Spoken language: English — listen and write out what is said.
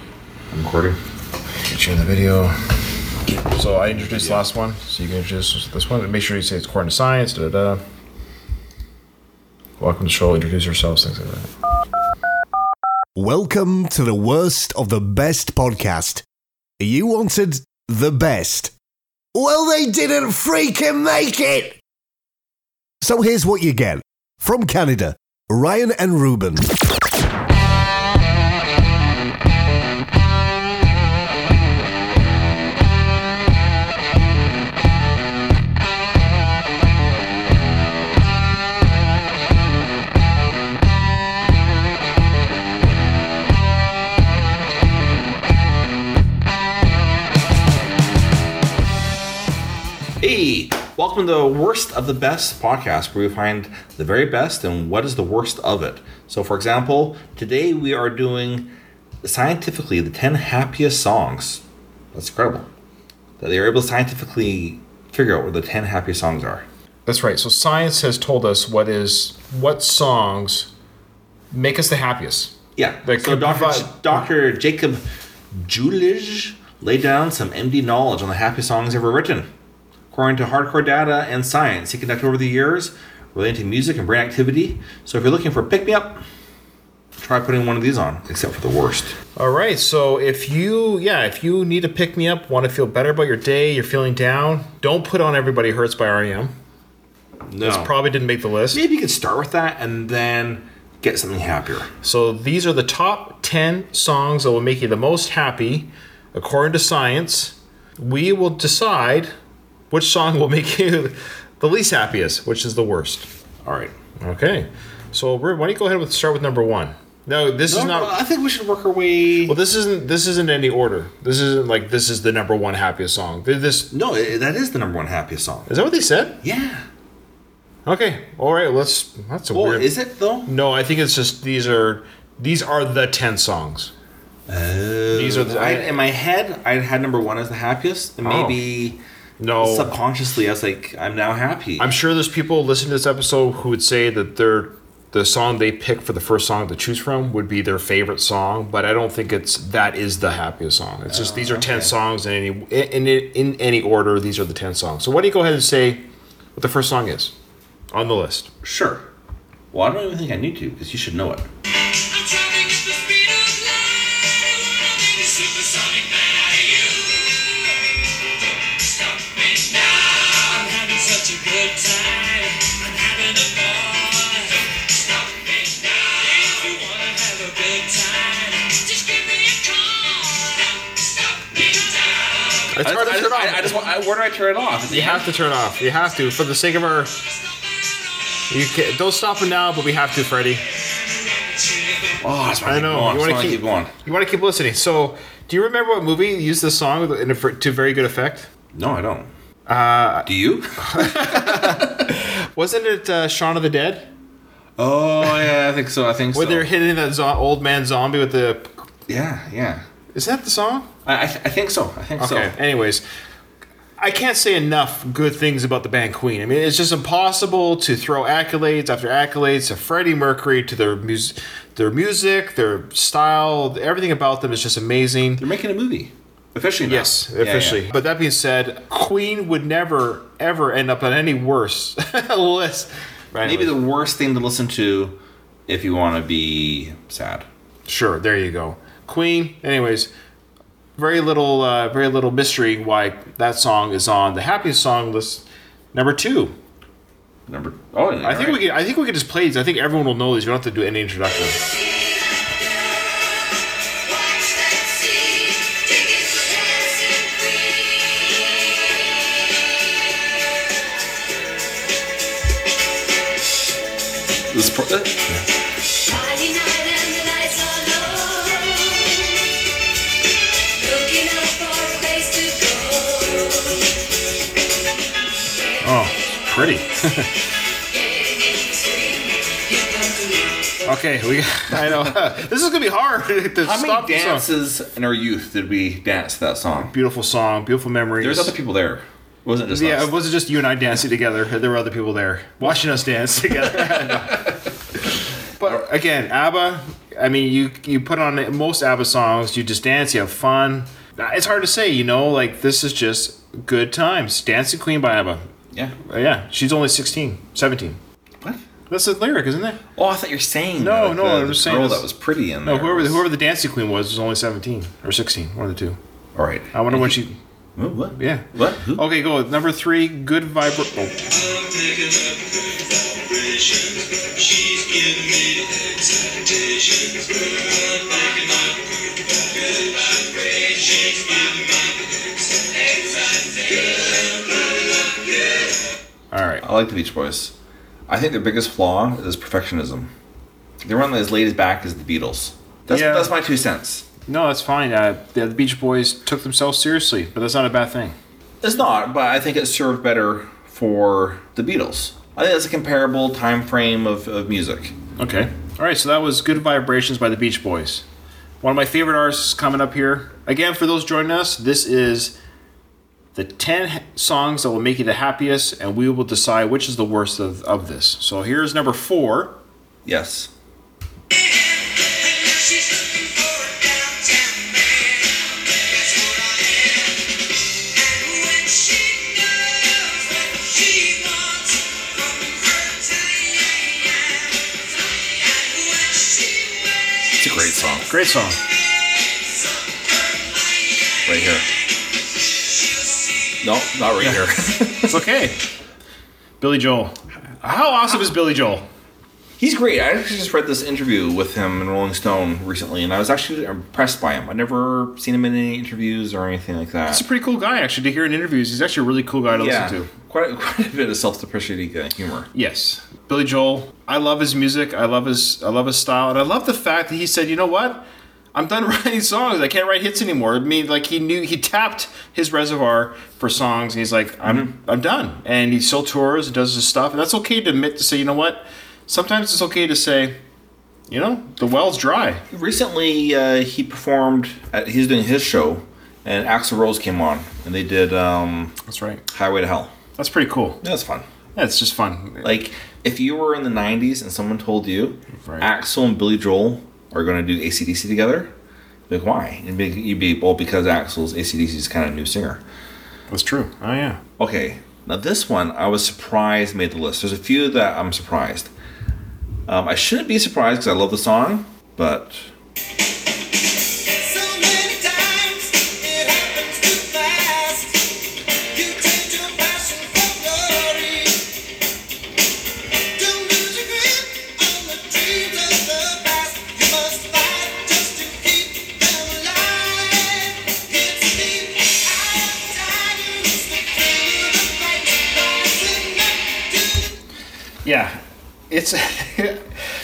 I'm recording. Get you in the video. So I introduced the last one, so you can introduce this one. Make sure you say it's according to science. Da da da. Welcome to the show. Introduce yourselves, things like that. Welcome to the worst of the best podcast. You wanted the best. Well, they didn't freaking make it! So here's what you get from Canada Ryan and Ruben. Hey, welcome to the Worst of the Best podcast, where we find the very best and what is the worst of it. So, for example, today we are doing scientifically the 10 happiest songs. That's incredible. That they are able to scientifically figure out what the 10 happiest songs are. That's right. So science has told us what is what songs make us the happiest. Yeah. That so could Dr. provide- Dr. Jacob Julij laid down some MD knowledge on the happiest songs ever written. According to hardcore data and science he conducted over the years relating to music and brain activity. So if you're looking for pick me up, try putting one of these on, except for the worst. All right. So if you, yeah, if you need to pick me up, want to feel better about your day, you're feeling down, don't put on "Everybody Hurts" by REM. No. This probably didn't make the list. Maybe you could start with that and then get something happier. So these are the top 10 songs that will make you the most happy according to science. We will decide which song will make you the least happiest, which is the worst. All right. Okay. So Rube, why don't you go ahead with start with number 1. No, this is No, not I think we should work our way. Well, this isn't this isn't any order. This isn't like this is the number 1 happiest song. Th- This No, i- that is the number one happiest song. Is that what they said? Yeah. Okay. All right, let's that's a Well, weird. is it though? no, I think it's just these are these are the 10 songs. These are the- Oh. I, in my head. I had number one as the happiest, and Oh. maybe No. subconsciously I was like, I'm now happy. I'm sure there's people listening to this episode who would say that their the song they pick for the first song to choose from would be their favorite song, but I don't think it's that is the happiest song. It's just these are ten songs in any in, in in any order. These are the ten songs. So why don't you go ahead and say what the first song is on the list? sure. Well, I don't even think I need to because you should know it. I'm driving at the speed of light. I wanna be the supersonic man out of you. Don't stop me now. I'm having such a good time. I'm having a ball. Don't stop me now. If you wanna have a good time, just give me a call. Don't stop me now. It's I hard just, I to turn just, I, I off. just want, I, where do I turn it off? You have to turn off. You have to for the sake of our. You can, don't stop it now, but we have to, Freddie. Oh, that's why I know. You You wanna want to keep- keep going? You want to keep listening. So, do you remember what movie used this song in a, for- to very good effect? No, I don't. Uh, do you? Wasn't it uh, Shaun of the Dead? oh yeah, I think so. I think Where so. they're hitting that zo- old man zombie with the. yeah, yeah. Is that the song? I, I, th- I think so. I think Okay. so. Anyways, I can't say enough good things about the band Queen. I mean, it's just impossible to throw accolades after accolades to Freddie Mercury, to their music, their music, their style, everything about them is just amazing. They're making a movie officially. Now. Yes, Yeah, yeah. officially. But that being said, Queen would never ever end up on any worse list. Right, Maybe the worst thing to listen to if you want to be sad. Sure, there you go. Queen. Anyways, very little, uh, very little mystery why that song is on the happiest song list, number two. Number. Oh, I think we can. I think we can just play these. I think everyone will know these. We don't have to do any introduction. Watch that sea. Take it dancing This pro- uh, Friday night and the lights are low. Looking up for a place to go. Oh, Pretty. okay, we. I know this is gonna be hard to How many stop the song. dances in our youth did we dance to that song? Beautiful song, beautiful memories. There's other people there. It wasn't just yeah, us. it wasn't just you and I dancing together. There were other people there watching us dance together. but again, ABBA, I mean, you you put on most ABBA songs, you just dance, you have fun. Uh, It's hard to say, you know. Like this is just good times. Dancing Queen by ABBA. Yeah. Uh, Yeah, she's only 16, 17. What? That's the lyric, isn't it? Oh, I thought you were saying No, that no, the, I'm the just saying girl this- that was pretty in No, there. whoever was- whoever the dancing queen was was only 17 or 16, one of the two. All right. I wonder when she. Whoa, what? Oh, Yeah. Oh. What? Who? Okay, go with number three. Good vibra. Oh. I'm picking up good vibrations. She's giving me excitations. I'm picking up good vibrations. She's giving me Oh. All right. I like the Beach Boys. I think their biggest flaw is perfectionism. They run as laid back as the Beatles. That's, Yeah. that's my two cents. No, that's fine. Uh, the the Beach Boys took themselves seriously, but that's not a bad thing. It's not, but I think it served better for the Beatles. I think that's a comparable time frame of, of music. Okay. All right, so that was Good Vibrations by the Beach Boys. One of my favorite artists coming up here. Again, for those joining us, this is the 10 ha- songs that will make you the happiest, and we will decide which is the worst of, of this. So here's number four. Yes. And now she's looking for a downtown man. That's what I am. And when she knows what she wants from her time, and when she It's a great song. Great song. waits on her Right here. she'll see No, not right here. It's okay. Billy Joel. How awesome is Billy Joel? He's great. I actually just read this interview with him in Rolling Stone recently, and I was actually impressed by him. I've never seen him in any interviews or anything like that. He's a pretty cool guy, actually, to hear in interviews. He's actually a really cool guy to yeah, listen to. quite a, quite a bit of self-depreciating uh, humor. Yes, Billy Joel. I love his music. I love his. I love his style, and I love the fact that he said, "You know what? I'm done writing songs. I can't write hits anymore." I mean, like he knew he tapped his reservoir for songs, and he's like, "I'm I'm done." And he still tours and does his stuff, and that's okay to admit to say, "You know what? Sometimes it's okay to say." You know, the well's dry. Recently, uh, he performed. At, he's doing his show, and Axl Rose came on, and they did um, That's right. "Highway to Hell." That's pretty cool. That's fun. Yeah, it's just fun. Like if you were in the '90s and someone told you Right. Axel and Billy Joel are going to do ACDC together, you'd be like why? You'd be, you'd be well because Axel's ACDC's kind of new singer. That's true. Oh yeah. Okay, now this one I was surprised made the list. There's a few that I'm surprised. Um, I shouldn't be surprised because I love the song, but so many times it happens too fast. You take your passion for glory. Don't lose your grip on the dreams of the past. You must fight just to keep them alive. It's deep out of time. It's the thrill of the fight. Rising up to the yeah it's